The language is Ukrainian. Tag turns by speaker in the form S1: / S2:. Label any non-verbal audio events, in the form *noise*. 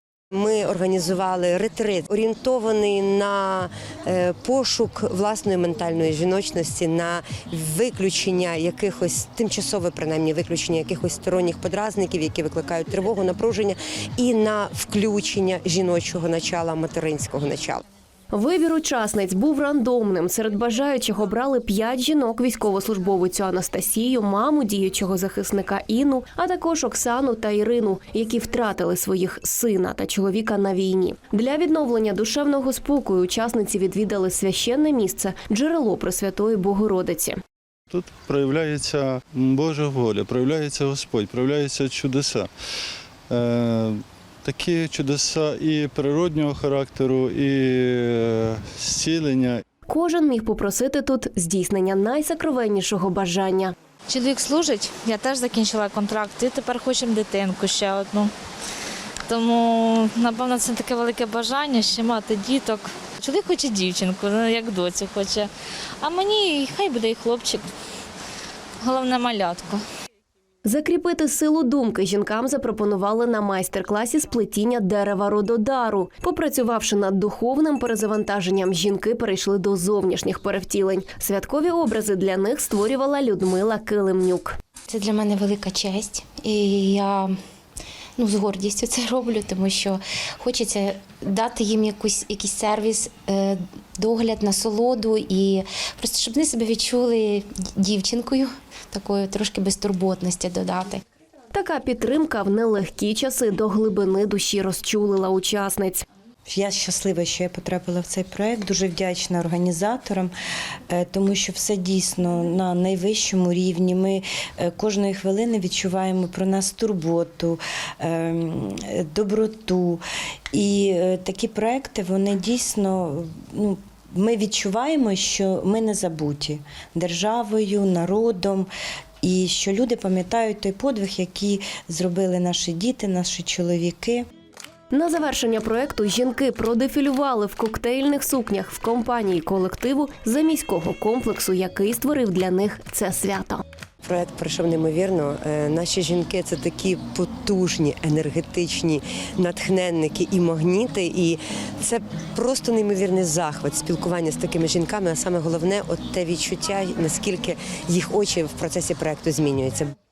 S1: Ми організували ретрит, орієнтований на е, пошук власної ментальної жіночності, на виключення якихось тимчасове, принаймні виключення якихось сторонніх подразників, які викликають тривогу, напруження, і на включення жіночого начала, материнського начала.
S2: Вибір учасниць був рандомним. Серед бажаючих обрали п'ять жінок: військовослужбовицю Анастасію, маму діючого захисника Інну, а також Оксану та Ірину, які втратили своїх сина та чоловіка на війні. Для відновлення душевного спокою учасниці відвідали священне місце джерело Пресвятої Богородиці.
S3: Тут проявляється Божа воля, проявляється Господь, проявляються чудеса. Такі чудеса і природнього характеру, і е, зцілення.
S2: Кожен міг попросити тут здійснення найсакровеннішого бажання.
S4: Чоловік служить, я теж закінчила контракт, і тепер хочемо дитинку ще одну. Тому, напевно, це таке велике бажання ще мати діток. Чоловік хоче дівчинку, ну, як доцю хоче. А мені хай буде і хлопчик. Головне малятко.
S2: Закріпити силу думки жінкам запропонували на майстер-класі з плетіння дерева рододару. Попрацювавши над духовним перезавантаженням, жінки перейшли до зовнішніх перевтілень. Святкові образи для них створювала Людмила Килимнюк.
S5: Це для мене велика честь, і я ну, з гордістю це *laughs* роблю, тому що хочеться дати їм якусь, якийсь сервіс, е, догляд, насолоду і просто щоб вони себе відчули дівчинкою, такою трошки безтурботності додати.
S2: Така підтримка в нелегкі часи до глибини душі розчулила учасниць.
S6: Я щаслива, що я потрапила в цей проект. Дуже вдячна організаторам, е, тому що все дійсно на найвищому рівні. Ми е, кожної хвилини відчуваємо про нас турботу, ем, доброту. І е, такі проекти вони дійсно ну. Ми відчуваємо, що ми не забуті державою, народом, і що люди пам'ятають той подвиг, який зробили наші діти, наші чоловіки.
S2: На завершення проекту жінки продефілювали в коктейльних сукнях в компанії колективу заміського комплексу, який створив для них це свято.
S1: Проект пройшов неймовірно. Е, Наші жінки це такі потужні, енергетичні натхненники і магніти. І це просто неймовірний захват спілкування з такими жінками. А саме головне, от те відчуття, наскільки їх очі в процесі проекту змінюються.